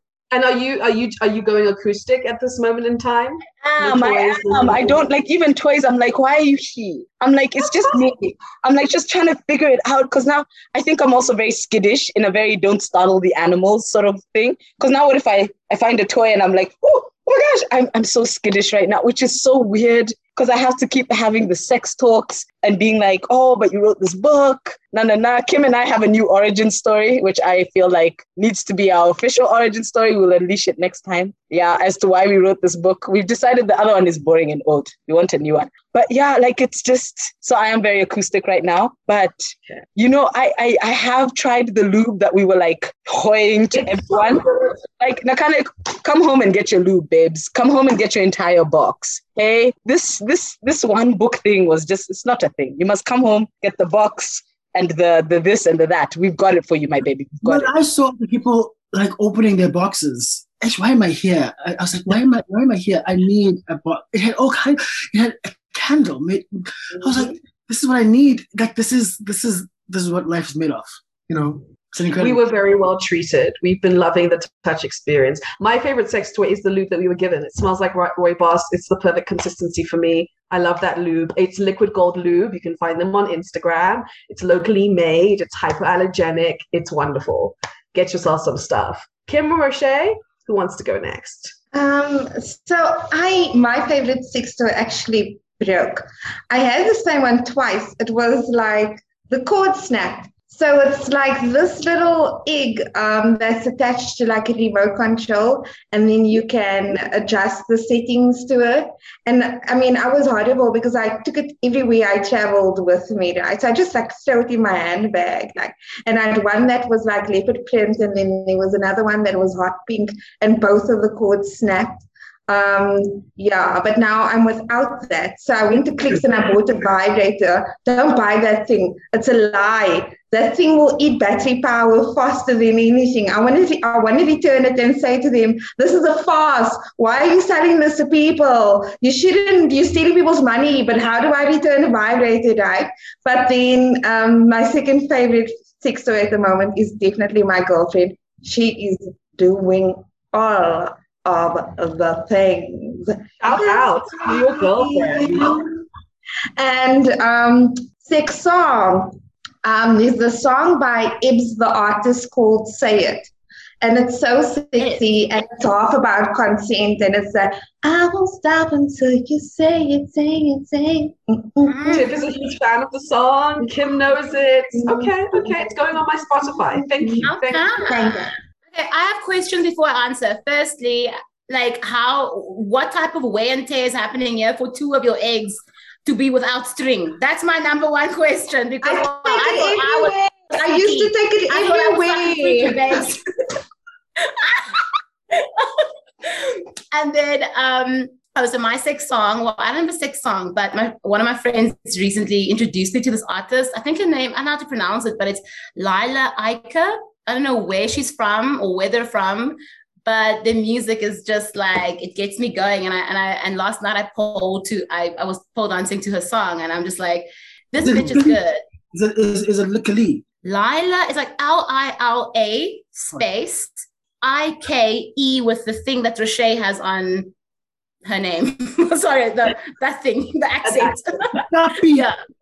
And are you are you are you going acoustic at this moment in time? Um, I am. I don't like even toys. I'm like, why are you here? I'm like, it's just me. I'm like just trying to figure it out because now I think I'm also very skittish in a very don't startle the animals sort of thing. Because now what if I I find a toy and I'm like, oh, oh my gosh, I'm I'm so skittish right now, which is so weird because I have to keep having the sex talks and being like, oh, but you wrote this book. Na na na. Kim and I have a new origin story, which I feel like needs to be our official origin story. We'll unleash it next time. Yeah, as to why we wrote this book. We've decided the other one is boring and old. We want a new one. But yeah, like it's just so I am very acoustic right now. But you know, I I, I have tried the lube that we were like hoying to everyone. Like Nakhane, come home and get your lube, babes. Come home and get your entire box. Hey, this this this one book thing was just it's not a thing. You must come home, get the box and the the this and the that. We've got it for you, my baby. Well, I saw the people like opening their boxes. Why am I here? I, I, was like, why am I why am I here? I need a box. It had all kind. It had a candle. Made, I was like, this is what I need. Like this is this is this is what life is made of. You know. We were very well treated. We've been loving the touch experience. My favorite sex toy is the lube that we were given. It smells like Rooibos. It's the perfect consistency for me. I love that lube. It's liquid gold lube. You can find them on Instagram. It's locally made. It's hypoallergenic. It's wonderful. Get yourself some stuff. Kim Roche, who wants to go next? Um, so I my favorite toy actually broke. I had the same one twice. It was like the cord snapped so it's like this little egg um, that's attached to like a remote control, and then you can adjust the settings to it. And I mean, I was horrible because I took it everywhere I traveled with me, right? So I just like threw it in my handbag, like. And I had one that was like leopard print, and then there was another one that was hot pink, and both of the cords snapped. Um, yeah, but now I'm without that. So I went to Clicks and I bought a vibrator. Don't buy that thing. It's a lie. That thing will eat battery power faster than anything. I want to, I want to return it and say to them, this is a farce. Why are you selling this to people? You shouldn't, you're stealing people's money, but how do I return a vibrator, right? But then um, my second favorite sex toy at the moment is definitely my girlfriend. She is doing all of the things. Shout out to your girlfriend. And um, sex song um, is the song by Ibs, the artist, called "Say It." And it's so sexy and it's half about consent and it's i won't stop until you say it, say it, say it. Mm-hmm. Tiff is a huge fan of the song. Kim knows it. Okay, okay, it's going on my Spotify. Thank you. Thank you. Thank you. Okay, I have questions before I answer. Firstly, like how what type of wear and tear is happening here for two of your eggs to be without string? That's my number one question because I, well, I, I, I, used to take it everywhere. and then um oh, so my sex song. Well, I don't have a sex song, but my one of my friends recently introduced me to this artist. I think her name, I don't know how to pronounce it, but it's Lila Iké. I don't know where she's from or where they're from, but the music is just like it gets me going. And I and I and last night I pulled to I, I was pole dancing to her song, and I'm just like, this is bitch is good. Is it is, is it Likali? Lila is like L I L A space I K E with the thing that Roche has on her name. Sorry, the that thing, the accent.